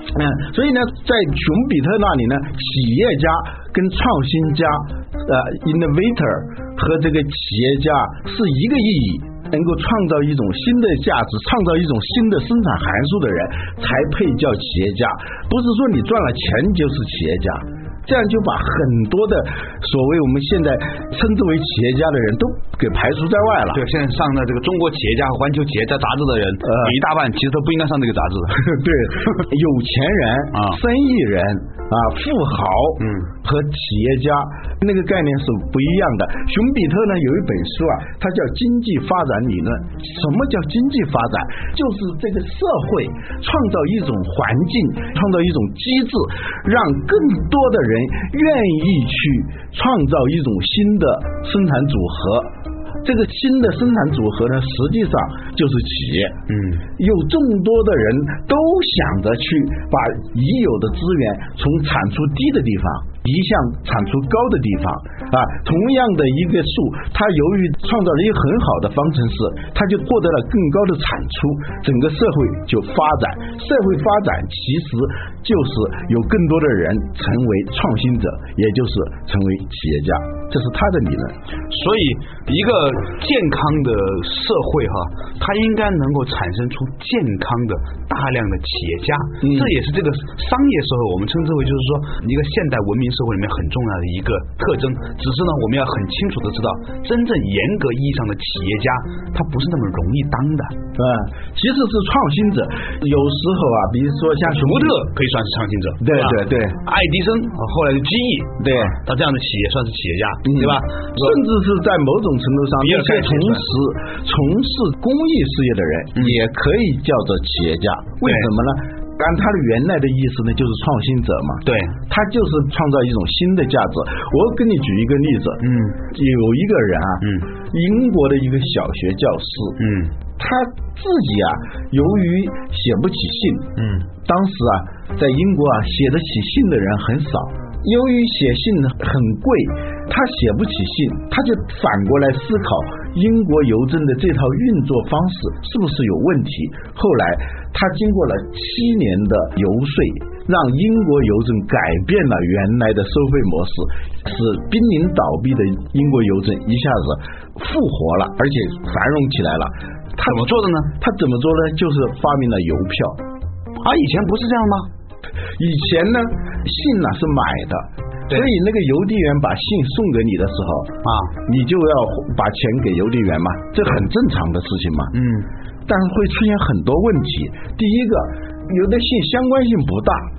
嗯，所以呢，在熊彼特那里呢，企业家跟创新家，呃，innovator 和这个企业家是一个意义，能够创造一种新的价值，创造一种新的生产函数的人，才配叫企业家。不是说你赚了钱就是企业家，这样就把很多的所谓我们现在称之为企业家的人都给排除在外了。对，现在上的这个《中国企业家》和《环球企业家》杂志的人，呃有一大半其实都不应该上这个杂志的。 对，有钱人啊生意人啊，富豪，嗯和企业家那个概念是不一样的。熊彼特呢有一本书啊，它叫《经济发展理论》。什么叫经济发展？就是这个社会创造一种环境，创造一种机制，让更多的人愿意去创造一种新的生产组合。这个新的生产组合呢，实际上就是企业。嗯。有众多的人都想着去把已有的资源从产出低的地方移向产出高的地方啊。同样的一个树，它由于创造了一个很好的方程式，它就获得了更高的产出，整个社会就发展。社会发展其实就是有更多的人成为创新者，也就是成为企业家，这是他的理论。所以，一个健康的社会哈，它应该能够产生出健康的大量的企业家，嗯这也是这个商业社会我们称之为就是说一个现代文明社会里面很重要的一个特征。只是呢，我们要很清楚的知道，真正严格意义上的企业家，他不是那么容易当的。嗯，其实是创新者，有时候啊，比如说像熊福特彼可以算是创新者，对吧对对爱迪生呃后来的 GE，对他这样的企业算是企业家，嗯对吧？甚至是在某种程度上，比那尔些盖茨嗯从事从事公益事业的人也可以叫做企业家。为什么呢？按他的原来的意思呢，就是创新者嘛。对，他就是创造一种新的价值。我给你举一个例子，嗯有一个人啊，嗯，英国的一个小学教师，嗯他自己啊，由于写不起信，嗯当时啊，在英国啊，写得起信的人很少。由于写信很贵，他写不起信，他就反过来思考英国邮政的这套运作方式是不是有问题。后来，他经过了七年的游说，让英国邮政改变了原来的收费模式，使濒临倒闭的英国邮政一下子复活了，而且繁荣起来了。他怎么做的呢？他怎么做呢？就是发明了邮票。啊，以前不是这样吗？以前呢，信呢、是买的，所以那个邮递员把信送给你的时候，啊，你就要把钱给邮递员嘛，这很正常的事情嘛。嗯但是会出现很多问题。第一个，有的信相关性不大，